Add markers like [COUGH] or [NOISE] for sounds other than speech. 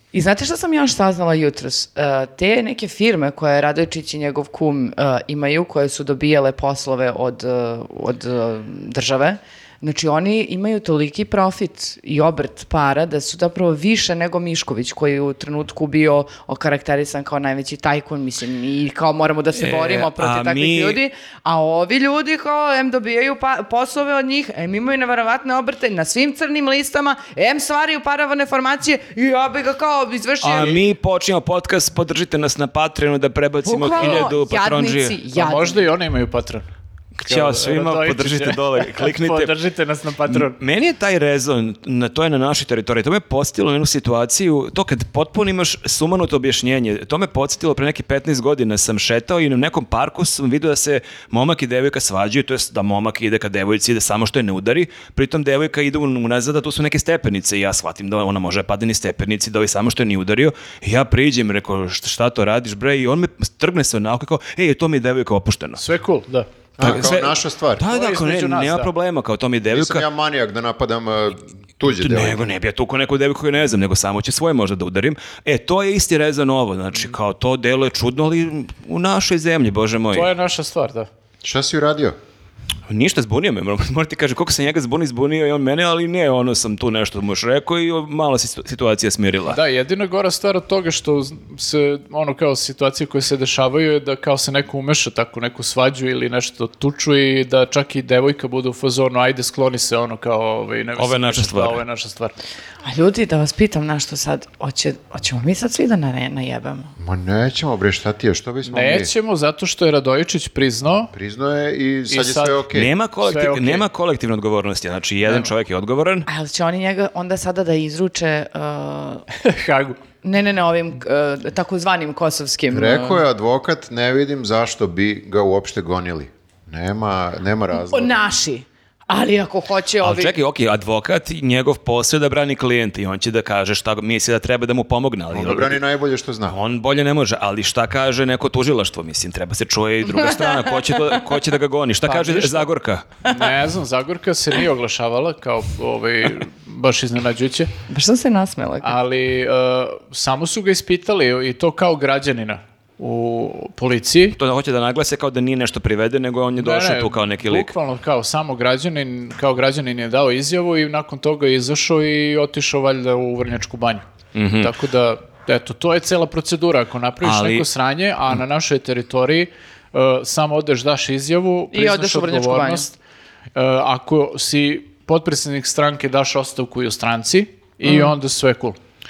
I znate šta sam još saznala jutros? E, te neke firme koje Radojičić i njegov kum e, imaju, koje su dobijale poslove od, e, od e, države, znači oni imaju toliki profit i obrt para da su zapravo više nego Mišković koji je u trenutku bio okarakterisan kao najveći tajkun, mislim, i kao moramo da se E, borimo a protiv takvih mi- ljudi, a ovi ljudi kao em dobijaju pa, poslove od njih, em imaju neverovatne obrte na svim crnim listama, em stvaraju paravane formacije i ja bi ga kao izvršio. A mi počinjemo podcast, podržite nas na Patreonu da prebacimo Bukvalno, hiljadu patronđije. jadnici, A jadni. Pa možda i one imaju patron. Ćao svima, Radojičić. podržite dole, [LAUGHS] kliknite, podržite nas na patron. Meni je taj rezon, na to je na našoj teritoriji, to me podsjetilo na jednu situaciju, to kad potpuno imaš sumanuto objašnjenje, to me podsjetilo pre neki 15 godina sam šetao i na nekom parku sam vidio da se momak i devojka svađaju, to jest da momak ide ka devojci, ide samo što je ne udari, pritom devojka ide unazad, a tu su neke stepenice i ja shvatim da ona može padati ni stepenici, da ovaj samo što je ni udario, i ja priđem, rekao, "Šta- šta to radiš bre, i on me trgne se onako, kao, ej, to mi je devojka opušteno. Sve cool, da. A, Tako, kao naša stvar. Da, To da, je ako ne, između nas, nema da. problema, kao to mi je devojka. Nisam ja manijak da napadam uh, Tuđe delo. Nego ne bi ja tukao neku devu koju ne znam, nego samo će svoje možda da udarim. E, to je isti rezan ovo, znači kao to delo je čudno, ali u našoj zemlji, bože moj. To je naša stvar, da. Šta si uradio? Ništa zbunio me, moram moram ti kažem koliko sam njega zbunio, zbunio i on mene, ali ne, ono sam tu nešto mu još rekao i o, malo se situ- situacija smirila. Da, jedina gora stvar od toga što se, ono kao situacije koje se dešavaju je da kao se neko umeša tako, u neku svađu ili nešto tuču i da čak i devojka bude u fazonu, ajde skloni se ono kao, ovaj, ne Ovo je mislim, naša da, stvar. ovo je naša stvar. A ljudi, da vas pitam na što sad, hoće, hoćemo mi sad svi da nare- najebamo? Ma nećemo bre, šta ti je, što bismo mi? Nećemo zato što je Radojičić [LAUGHS] priznao Priznao je i sad I je sad- sve okej. Nema, kolektiv, Sve je okej. nema kolektivne odgovornosti, znači jedan čovjek je odgovoran. A jel će oni njega onda sada da izruče, uh, Hagu. ne, ne, ne, ovim uh, takozvanim kosovskim? uh, Rekao je advokat, ne vidim zašto bi ga uopšte gonili. Nema, nema o, razloga. naši. Ali ako hoće ovi... Ali čekaj, okej, advokat i njegov posao je da brani klijenta i on će da kaže šta misli da treba da mu pomogne, ali Onda brani najbolje što zna. on bolje ne može, ali šta kaže neko tužilaštvo, mislim, treba se čuje i druga strana, ko će, to- ko će da ga goni, šta kaže Pa, ništa. Zagorka? Ne znam, Zagorka se nije oglašavala kao ovaj, baš iznenađujuće, Baš sam Pa se nasmela. ali eh, samo su ga ispitali i to kao građanina u policiji. To da hoće da naglase kao da nije nešto privede, nego on je Ne, došao ne, tu kao neki lik. Bukvalno kao samo građanin, kao građanin je dao izjavu i nakon toga je izašao i otišao valjda u Vrnjačku banju. Tako da, eto, to je cela procedura. Ako napraviš Mhm. Ali- neko sranje, a na našoj teritoriji uh, samo odeš, daš izjavu, odeš priznaš u Vrnjačku banju. odgovornost. Uh, ako si potpredsjednik stranke, daš ostavku i u stranci i Mhm. onda sve cool.